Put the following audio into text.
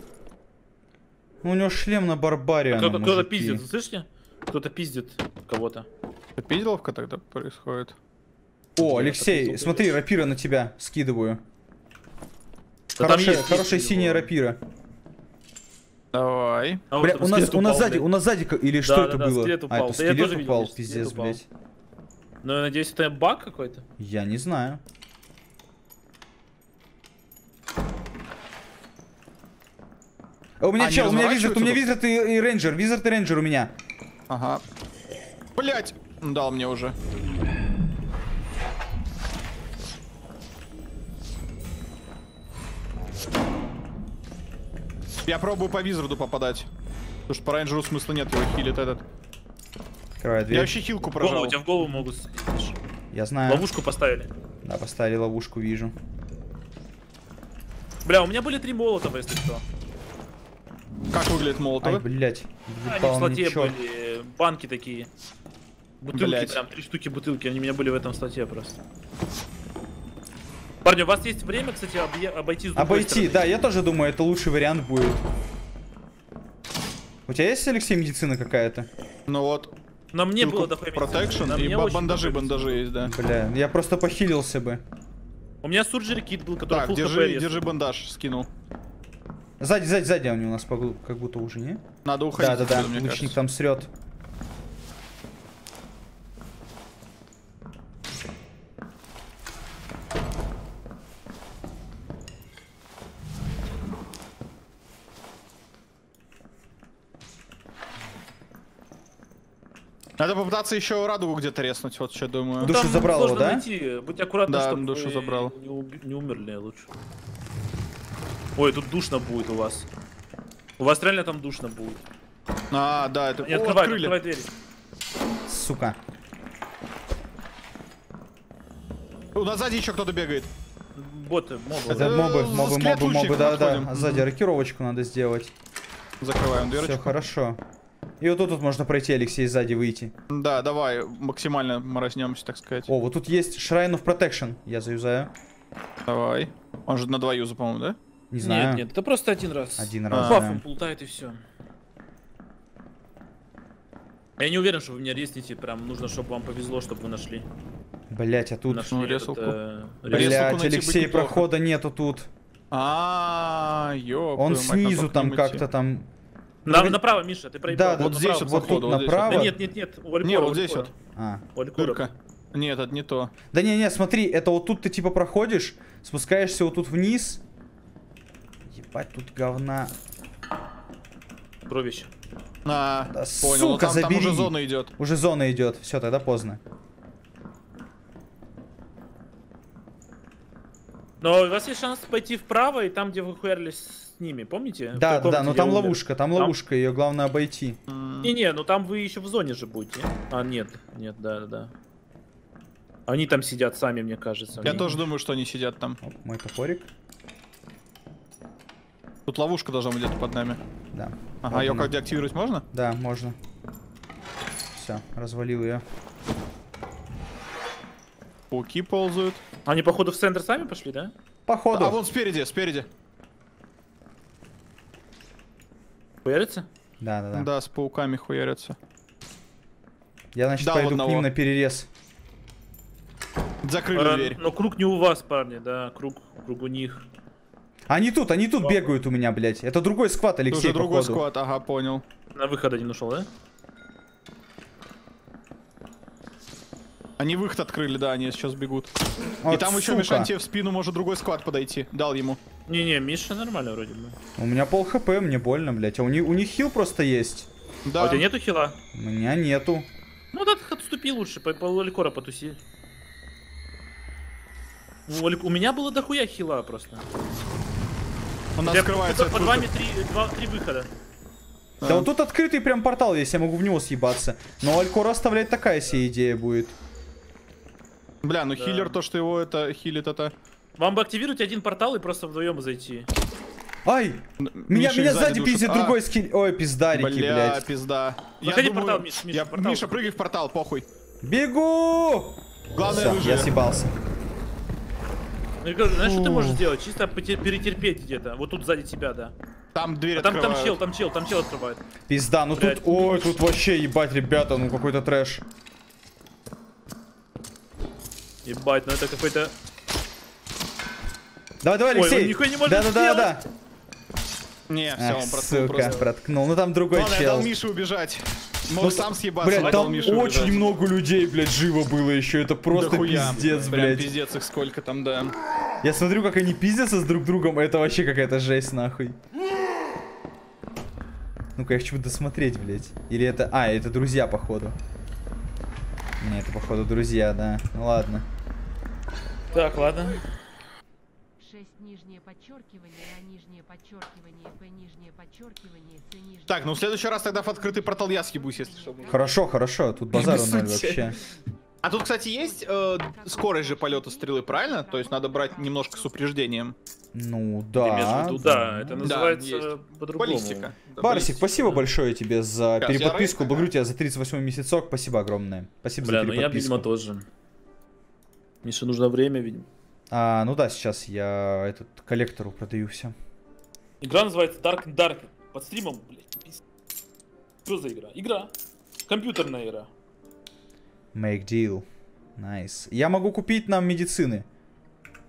У него шлем на барбариана, Кто-то кто пиздит, слышите? Кто-то пиздит кого-то. Это пизделовка тогда происходит? О, Я Алексей, смотри, рапира на тебя скидываю. Да Хорошая, хорошая синяя рапира. Давай. А, Бля, у нас, скелет у нас сзади, блядь. у нас сзади, или что Да, это да, да, было? скелет А, упал. это Да я скелет тоже видел, упал, что пиздец, скелет упал. блядь. Ну, я надеюсь, это баг какой-то? Я не знаю. А у меня Они чел, у меня визард, у меня визард и, и рейнджер, визард и рейнджер у меня. Ага. Блять! Дал мне уже. Я пробую по визарду попадать. Потому что по рейнджеру смысла нет, его хилит этот. Открываю Я дверь. вообще хилку Голову, прожал. у тебя в голову могут садить. Я знаю. Ловушку поставили. Да, поставили ловушку, вижу. Бля, у меня были три молотова, если что. Как выглядит Ай, молотовы? блядь. Они в мне слоте чёрт. были, банки такие. Бутылки Блядь. прям, три штуки бутылки, они у меня были в этом слоте просто. Парни, у вас есть время, кстати, обойти с другой Обойти, стороны? да, я тоже думаю, это лучший вариант будет. У тебя есть, Алексей, медицина какая-то? Ну вот. На мне было дохуя На и бандажи, бандажи есть, да. Бля, я просто похилился бы. У меня сурджери кит был, который Так, держи, держи бандаж, скинул. Сзади, сзади, сзади они у нас как будто уже, не? Надо уходить. Да, да, да, отсюда, мне лучник кажется. там срет. Надо попытаться еще радугу где-то резнуть, вот что я думаю. Ну, Душу там забрал его, да? найти. Будь аккуратны, Да, чтобы душу забрал. Не, уби- не умерли лучше. Ой, тут душно будет у вас. У вас реально там душно будет. А, да, это... Не О, открывай, открыли. открывай двери. Сука. У нас сзади еще кто-то бегает. Боты, мобы. Это Э, мобы, за мобы, мобы, мобы, да, да. А Сзади рокировочку надо сделать. Закрываем Все дверочку. хорошо. И вот тут вот можно пройти, Алексей, сзади выйти. Да, давай, максимально морознемся, так сказать. О, вот тут есть Shrine of Protection. Я заюзаю. Давай. Он же на два юза, по-моему, да? Не знаю. Нет, нет, это просто один раз. Один А. раз, Бафом да. пултает и все. Я не уверен, что вы меня резните, прям нужно, чтобы вам повезло, чтобы вы нашли. Блять, а тут... нашли ну, этот, резалку. э. Блять, Алексей, прохода нету тут. А. Он твою мать, надо снизу там как-то там... На- Ну, направо, Миша, ты проебал. Да, да, Вот здесь направо. вот, вот тут вот здесь направо. Да нет, нет, нет, у Алькора, Не, у вот здесь вот. А. Дырка. Нет, это не то. Да не, не, смотри, это вот тут ты типа проходишь, спускаешься вот тут вниз. Ебать, тут говна. Кровище. А, Да, понял. Ну, сука, там, там забери. уже зона идет. Уже зона идет. Все, тогда поздно. Но у вас есть шанс пойти вправо, и там, где вы хуярились с ними, помните? Да, да, но там ловушка, там ловушка, ее главное обойти. Не-не, ну там вы еще в зоне же будете. А, нет, нет, да, да, да. Они там сидят сами, мне кажется. Я Они- тоже думаю, что они сидят там. Оп, мой топорик. Тут ловушка должна быть где-то под нами. Да. Ага, Вот ее как деактивировать можно? Да, можно. Все, развалил ее. Пауки ползают. Они, походу, в центр сами пошли, да? Походу. А вон спереди, спереди. Хуярится? Да, да, Да, да. с пауками хуярятся. Я, значит, Дал пойду одного. к ним на перерез. Закрыли Э, дверь. Но круг не у вас, парни, да, круг, круг у них. Они тут, они тут бегают у меня, блядь. Это другой сквад, Алексей, уже другой походу. сквад, ага, понял. На выход один ушел, да? Они выход открыли, да, они сейчас бегут. И Вот там еще сука. Мишанте в спину может другой сквад подойти. Дал ему. Не-не, Миша нормально вроде бы. У меня пол хп, мне больно, блядь. А у них, у них хил просто есть. Да. А у тебя нету хила? У меня нету. Ну да, отступи лучше, по, по Лаликора потуси. У, у меня было дохуя хила просто. Он нас Я- скрывается по, от по два выхода. три, два, три выхода. Да вот тут открытый прям портал есть, я могу в него съебаться. Но Алькора оставлять такая себе идея будет. Бля, ну Да. хиллер, то, что его это хилит, это... Вам бы активировать один портал и просто вдвоем зайти. Ай! Меня, Миша меня сзади пиздит А, другой скилл. Ой, пиздарики, Бля, блядь. пизда. Заходи в портал, Миш, Миш, я- портал Миша, прыгай в портал, похуй. Бегу! Главное, Всё, выживи. я съебался. Ну, говорю, знаешь, что ты можешь сделать? Чисто перетерпеть где-то. Вот тут сзади тебя, да. Там дверь А там, там чел, там чел, там чел открывает. Пизда, ну Блядь. тут, ой, тут вообще ебать, ребята, ну какой-то трэш. Ебать, ну это какой-то... Давай, давай, Ой, он Алексей. нихуя не может да, да, да, да. Не, все, Ах, он проткнул сука, просто. проткнул. Ну там другой Ладно, я чел. дал Мише убежать. Мог Ну, сам съебаться, Блядь, там Мише очень убежать. много людей, блядь, живо было еще. Это просто Дохуя. пиздец, Прям блядь. пиздец их сколько там, да. Я смотрю, как они пиздятся с друг другом, это вообще какая-то жесть, нахуй. Ну-ка, я хочу досмотреть, блядь. Или это... А, это друзья, походу. Не, это, походу, друзья, да. Ну ладно. Так, ладно. 6 нижнее подчеркивание, а нижнее подчеркивание, П нижнее подчеркивание, С нижнее Так, ну в следующий раз тогда в открытый портал я съебусь, если что. Хорошо, хорошо, тут базару ноль вообще. А тут, кстати, есть э, скорость же полета стрелы, правильно? То есть надо брать немножко с упреждением. Ну, Ты да. виду, да, это называется есть. по-другому. Баллистика. Да, Барсик, баллистика. спасибо большое тебе за Сейчас, переподписку. Благодарю тебя за 38 месяцок. Спасибо огромное. Спасибо Бля, за ну я, переподписку. видимо, тоже. Мише нужно время, видимо. А, ну да, сейчас я этот коллектору продаю все. Игра называется Dark and Dark. Под стримом, блядь. Что за игра? Игра. Компьютерная игра. Make deal. Nice. Я могу купить нам медицины.